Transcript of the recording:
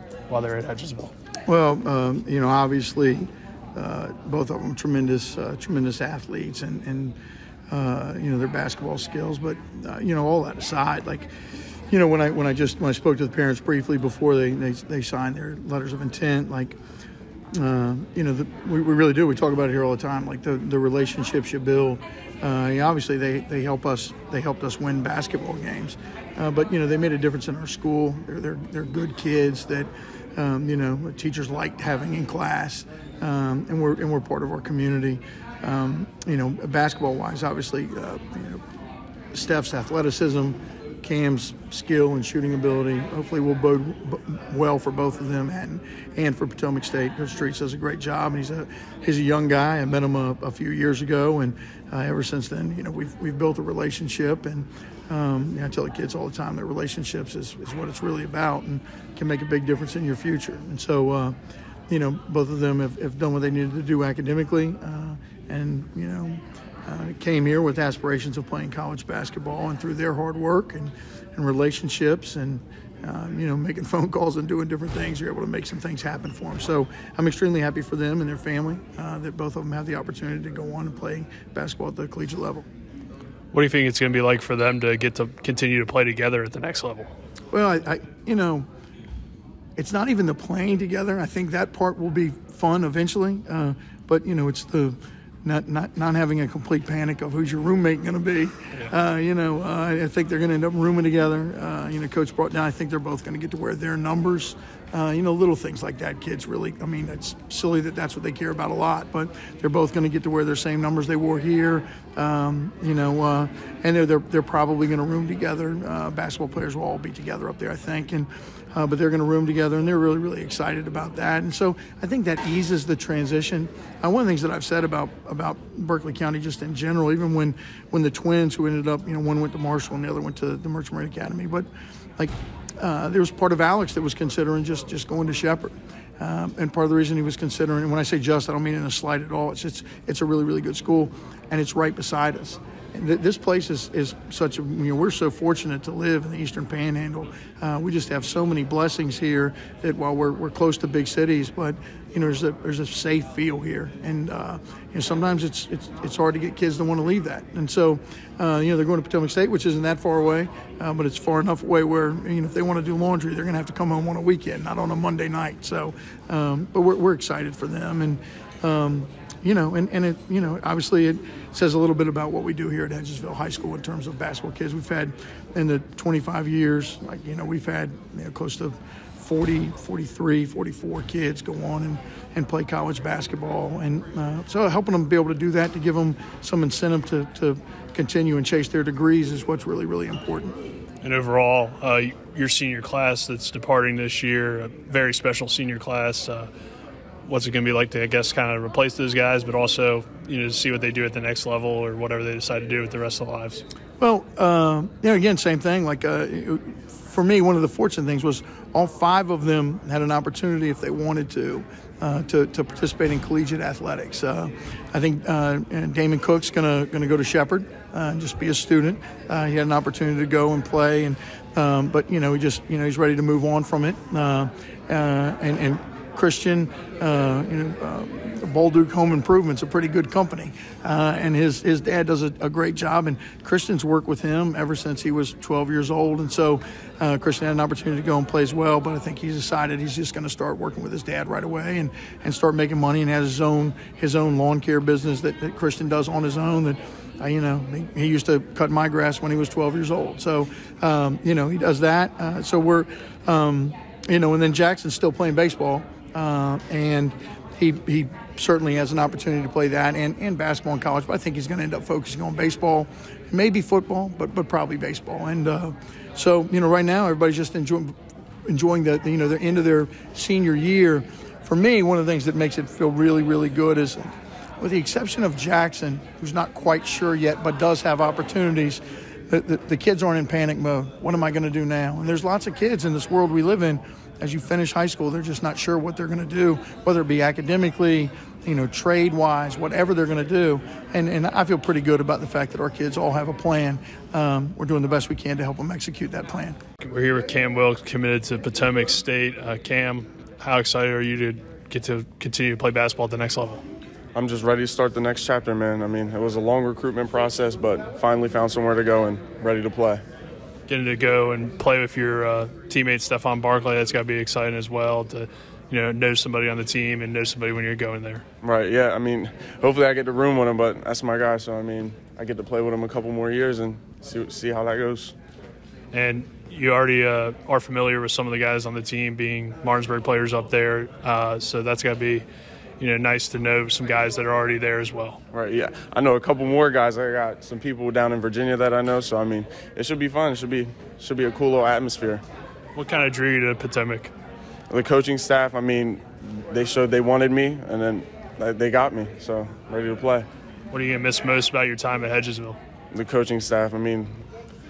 while they're at Hedgesville? Well, um, you know, obviously, uh, both of them tremendous, uh, tremendous athletes, and, and uh, you know their basketball skills. But uh, you know, all that aside, like you know, when I when I just when I spoke to the parents briefly before they they, they signed their letters of intent, like uh, you know, the, we, we really do. We talk about it here all the time, like the, the relationships you build. Uh, obviously, they, they help us. They helped us win basketball games, uh, but you know they made a difference in our school. They're they're, they're good kids that um, you know teachers liked having in class, um, and we're and we're part of our community. Um, you know, basketball wise, obviously, uh, you know, Steph's athleticism Cam's skill and shooting ability. Hopefully, will bode well for both of them and and for Potomac State. Coach Streets does a great job, and he's a he's a young guy. I met him a, a few years ago, and uh, ever since then, you know, we've we've built a relationship. And um, you know, I tell the kids all the time that relationships is, is what it's really about, and can make a big difference in your future. And so. Uh, you know, both of them have, have, done what they needed to do academically, uh, and you know, uh, came here with aspirations of playing college basketball, and through their hard work and, and relationships and um, you know making phone calls and doing different things, you're able to make some things happen for them. So I'm extremely happy for them and their family uh, that both of them have the opportunity to go on and play basketball at the collegiate level. What do you think it's going to be like for them to get to continue to play together at the next level? Well, I, I you know it's not even the playing together. I think that part will be fun eventually. Uh, but you know, it's the not not not having a complete panic of who's your roommate going to be. Yeah. Uh, you know, uh, I think they're going to end up rooming together. Uh, you know, Coach brought down. I think they're both going to get to wear their numbers. Uh, you know, little things like that. Kids really. I mean, it's silly that that's what they care about a lot, but they're both going to get to wear their same numbers they wore here. Um, you know, uh, and they're they're, they're probably going to room together. Uh, basketball players will all be together up there, I think, and uh, but they're going to room together, and they're really, really excited about that. And so I think that eases the transition. Uh, one of the things that I've said about about Berkeley County, just in general, even when when the twins who ended up, you know, one went to Marshall and the other went to the Merchant Marine Academy, but like uh, there was part of Alex that was considering just just going to Shepherd. Um, and part of the reason he was considering, and when I say just, I don't mean in a slight at all. It's it's it's a really really good school, and it's right beside us this place is, is such a, you know, we're so fortunate to live in the Eastern Panhandle. Uh, we just have so many blessings here that while we're, we're close to big cities, but, you know, there's a, there's a safe feel here. And, uh, you know, sometimes it's, it's, it's hard to get kids to want to leave that. And so, uh, you know, they're going to Potomac State, which isn't that far away, uh, but it's far enough away where, you know, if they want to do laundry, they're going to have to come home on a weekend, not on a Monday night. So, um, but we're, we're excited for them. And, um, you know, and, and it, you know, obviously it says a little bit about what we do here at Hedgesville High School in terms of basketball kids. We've had in the 25 years, like, you know, we've had you know, close to 40, 43, 44 kids go on and, and play college basketball. And uh, so helping them be able to do that, to give them some incentive to, to continue and chase their degrees is what's really, really important. And overall, uh, your senior class that's departing this year, a very special senior class. Uh, what's it going to be like to, I guess, kind of replace those guys, but also, you know, see what they do at the next level or whatever they decide to do with the rest of their lives? Well, uh, you know, again, same thing. Like, uh, for me, one of the fortunate things was all five of them had an opportunity, if they wanted to, uh, to, to, participate in collegiate athletics. Uh, I think uh, Damon Cook's gonna gonna go to Shepherd uh, and just be a student. He had an opportunity to go and play, and um, but you know he just you know he's ready to move on from it. And, and Christian, uh, you know, uh, Home Improvement's a pretty good company, uh, and his his dad does a, a, great job. And Christian's worked with him ever since he was 12 years old, and so uh, Christian had an opportunity to go and play as well. But I think he's decided he's just going to start working with his dad right away and, and start making money, and has his own his own lawn care business that, that Christian does on his own. That uh, you know, he, he, used to cut my grass when he was 12 years old. So, um, you know, he does that. Uh, so we're, um, you know, and then Jackson's still playing baseball uh, and he he certainly has an opportunity to play that and, and basketball in college. But I think he's going to end up focusing on baseball, maybe football, but but probably baseball. And uh, so you know, right now everybody's just enjoying enjoying the you know the end of their senior year. For me, one of the things that makes it feel really really good is. With the exception of Jackson, who's not quite sure yet, but does have opportunities, the, the, the kids aren't in panic mode. What am I going to do now? And there's lots of kids in this world we live in as you finish high school, they're just not sure what they're going to do, whether it be academically, you know, trade wise, whatever they're going to do. And, and I feel pretty good about the fact that our kids all have a plan. Um, we're doing the best we can to help them execute that plan. We're here with Cam Wilkes, committed to Potomac State. Uh, Cam, how excited are you to get to continue to play basketball at the next level? I'm just ready to start the next chapter, man. I mean, it was a long recruitment process, but finally found somewhere to go and ready to play. Getting to go and play with your uh, teammate Stephon Barclay, that's got to be exciting as well. To you know, know somebody on the team and know somebody when you're going there. Right. Yeah. I mean, hopefully I get to room with him, but that's my guy. So I mean, I get to play with him a couple more years and see see how that goes. And you already uh, are familiar with some of the guys on the team being Martinsburg players up there, uh, so that's got to be you know, nice to know some guys that are already there as well. Right. Yeah. I know a couple more guys. I got some people down in Virginia that I know. So I mean, it should be fun. It should be should be a cool little atmosphere. What kind of drew you to Potomac? The coaching staff. I mean, they showed they wanted me, and then they got me. So ready to play. What are you gonna miss most about your time at Hedgesville? The coaching staff. I mean,